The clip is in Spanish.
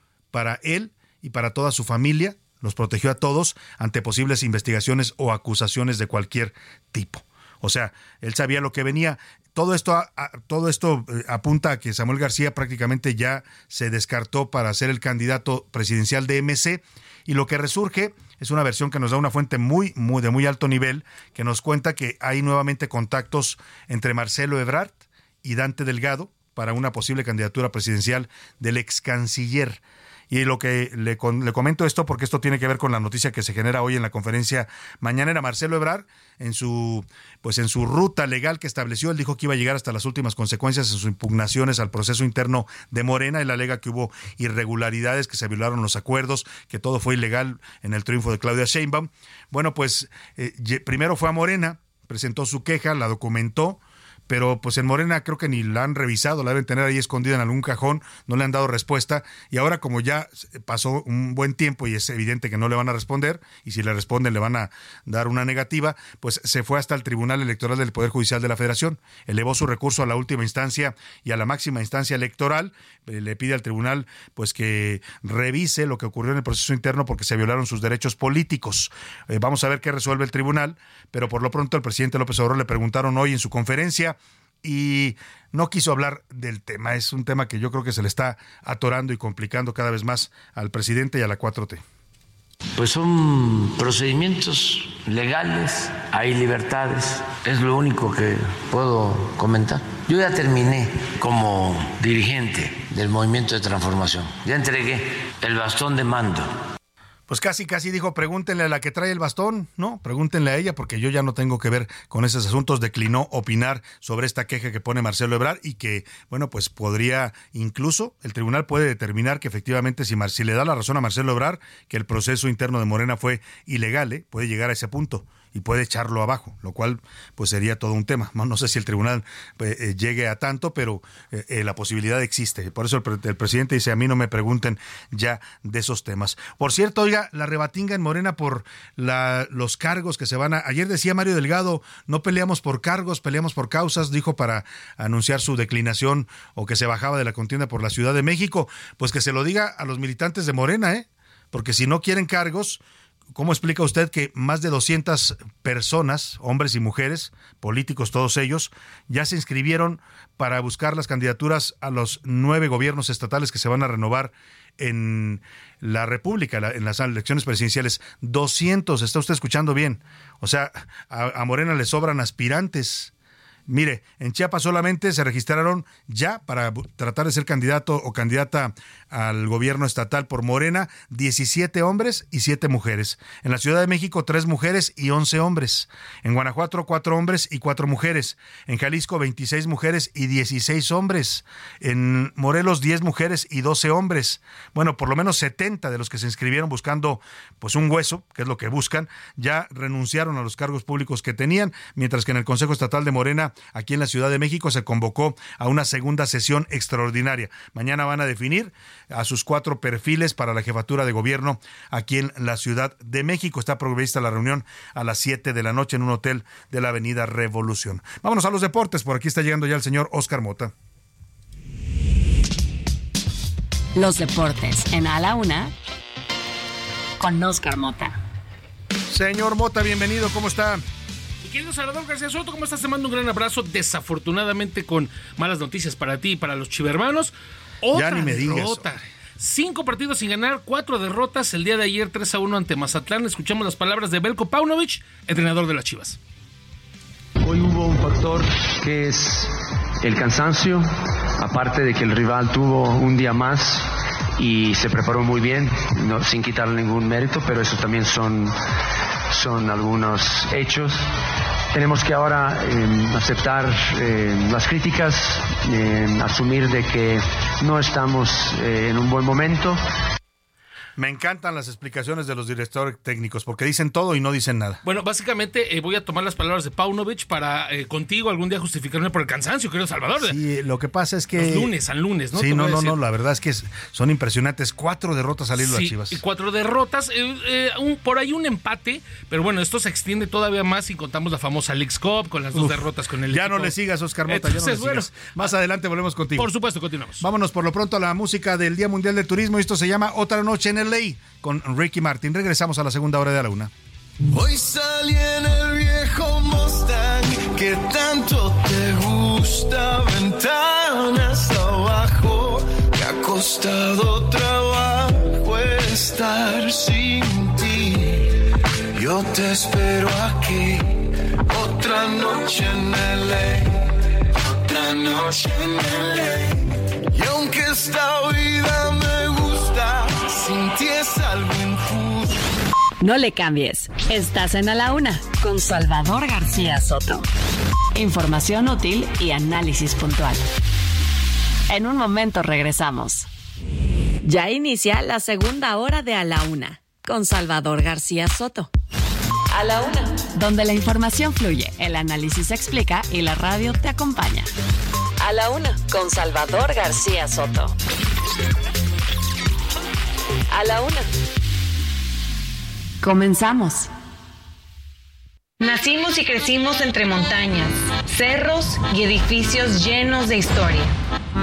para él y para toda su familia, los protegió a todos ante posibles investigaciones o acusaciones de cualquier tipo. O sea, él sabía lo que venía. Todo esto, todo esto eh, apunta a que Samuel García prácticamente ya se descartó para ser el candidato presidencial de MC y lo que resurge es una versión que nos da una fuente muy, muy de muy alto nivel que nos cuenta que hay nuevamente contactos entre Marcelo Ebrard y Dante Delgado para una posible candidatura presidencial del ex canciller. Y lo que le, le, comento esto porque esto tiene que ver con la noticia que se genera hoy en la conferencia mañanera. Marcelo Ebrard, en su, pues en su ruta legal que estableció, él dijo que iba a llegar hasta las últimas consecuencias en sus impugnaciones al proceso interno de Morena. Él alega que hubo irregularidades, que se violaron los acuerdos, que todo fue ilegal en el triunfo de Claudia Sheinbaum. Bueno, pues eh, primero fue a Morena, presentó su queja, la documentó, pero pues en Morena creo que ni la han revisado, la deben tener ahí escondida en algún cajón, no le han dado respuesta y ahora como ya pasó un buen tiempo y es evidente que no le van a responder y si le responden le van a dar una negativa, pues se fue hasta el Tribunal Electoral del Poder Judicial de la Federación, elevó su recurso a la última instancia y a la máxima instancia electoral, eh, le pide al tribunal pues que revise lo que ocurrió en el proceso interno porque se violaron sus derechos políticos. Eh, vamos a ver qué resuelve el tribunal, pero por lo pronto el presidente López Obrador le preguntaron hoy en su conferencia y no quiso hablar del tema. Es un tema que yo creo que se le está atorando y complicando cada vez más al presidente y a la 4T. Pues son procedimientos legales, hay libertades, es lo único que puedo comentar. Yo ya terminé como dirigente del movimiento de transformación, ya entregué el bastón de mando pues casi, casi dijo, pregúntenle a la que trae el bastón, ¿no? Pregúntenle a ella, porque yo ya no tengo que ver con esos asuntos. Declinó opinar sobre esta queja que pone Marcelo Ebrard y que, bueno, pues podría incluso, el tribunal puede determinar que efectivamente, si, si le da la razón a Marcelo Ebrard, que el proceso interno de Morena fue ilegal, ¿eh? puede llegar a ese punto y puede echarlo abajo, lo cual pues sería todo un tema. No, sé si el tribunal pues, eh, llegue a tanto, pero eh, eh, la posibilidad existe. Por eso el, presidente dice, a mí no me pregunten ya de esos temas. Por cierto, oiga, la rebatinga en Morena por los cargos que se van a... Ayer decía Mario Delgado, no peleamos por cargos, peleamos por causas, dijo para anunciar su declinación o que se bajaba de la contienda por la Ciudad de México. Pues que se lo diga a los militantes de Morena, ¿eh? Porque si no quieren cargos, ¿Cómo explica usted que más de 200 personas, hombres y mujeres, políticos todos ellos, ya se inscribieron para buscar las candidaturas a los nueve gobiernos estatales que se van a renovar en la República, en las elecciones presidenciales? 200, está usted escuchando bien. O sea, a, Morena le sobran aspirantes Mire, en Chiapas solamente se registraron ya para tratar de ser candidato o candidata al gobierno estatal por Morena 17 hombres y 7 mujeres. En la Ciudad de México 3 mujeres y 11 hombres. En Guanajuato 4 hombres y 4 mujeres. En Jalisco 26 mujeres y 16 hombres. En Morelos 10 mujeres y 12 hombres. Bueno, por lo menos 70 de los que se inscribieron buscando pues un hueso, que es lo que buscan, ya renunciaron a los cargos públicos que tenían, mientras que en el Consejo Estatal de Morena aquí en la Ciudad de México, se convocó a una segunda sesión extraordinaria. Mañana van a definir a sus cuatro perfiles para la jefatura de gobierno aquí en la Ciudad de México. Está prevista la reunión a las 7 de la noche en un hotel de la Avenida Revolución. Vámonos a los deportes. Por aquí está llegando ya el señor Oscar Mota. Los deportes en A la Una con Oscar Mota. Señor Mota, bienvenido, ¿cómo está? Mi querido Salvador García Soto, ¿cómo estás? Te mando un gran abrazo. Desafortunadamente con malas noticias para ti y para los chivermanos. Otra ya ni me derrota. Cinco partidos sin ganar, cuatro derrotas. El día de ayer 3 a 1 ante Mazatlán. Escuchamos las palabras de Belko Paunovic, entrenador de las Chivas. Hoy hubo un factor que es el cansancio, aparte de que el rival tuvo un día más y se preparó muy bien, no, sin quitarle ningún mérito, pero eso también son, son algunos hechos. Tenemos que ahora eh, aceptar eh, las críticas, eh, asumir de que no estamos eh, en un buen momento. Me encantan las explicaciones de los directores técnicos porque dicen todo y no dicen nada. Bueno, básicamente eh, voy a tomar las palabras de Paunovic para eh, contigo algún día justificarme por el cansancio, querido Salvador. Sí, lo que pasa es que. Los lunes, San lunes, ¿no? Sí, no, a no, no, la verdad es que son impresionantes. Cuatro derrotas al hilo Sí, las chivas. y cuatro derrotas, eh, un- por ahí un empate, pero bueno, esto se extiende todavía más si contamos la famosa Leagues Cup con las dos Uf, derrotas con el Ya equipo. no le sigas, Oscar Mota. ya no le bueno, sigas. Más adelante volvemos contigo. Por supuesto, continuamos. Vámonos por lo pronto a la música del Día Mundial de Turismo. Esto se llama Otra Noche en LA con Ricky Martin. Regresamos a la segunda hora de la una. Hoy salí en el viejo Mustang que tanto te gusta, ventanas abajo. Me ha costado trabajo estar sin ti. Yo te espero aquí, otra noche en LA, otra noche en LA. Y aunque esta vida me No le cambies. Estás en A la Una con Salvador García Soto. Información útil y análisis puntual. En un momento regresamos. Ya inicia la segunda hora de A la Una con Salvador García Soto. A la Una, donde la información fluye, el análisis explica y la radio te acompaña. A la Una con Salvador García Soto. A la Una. Comenzamos. Nacimos y crecimos entre montañas, cerros y edificios llenos de historia.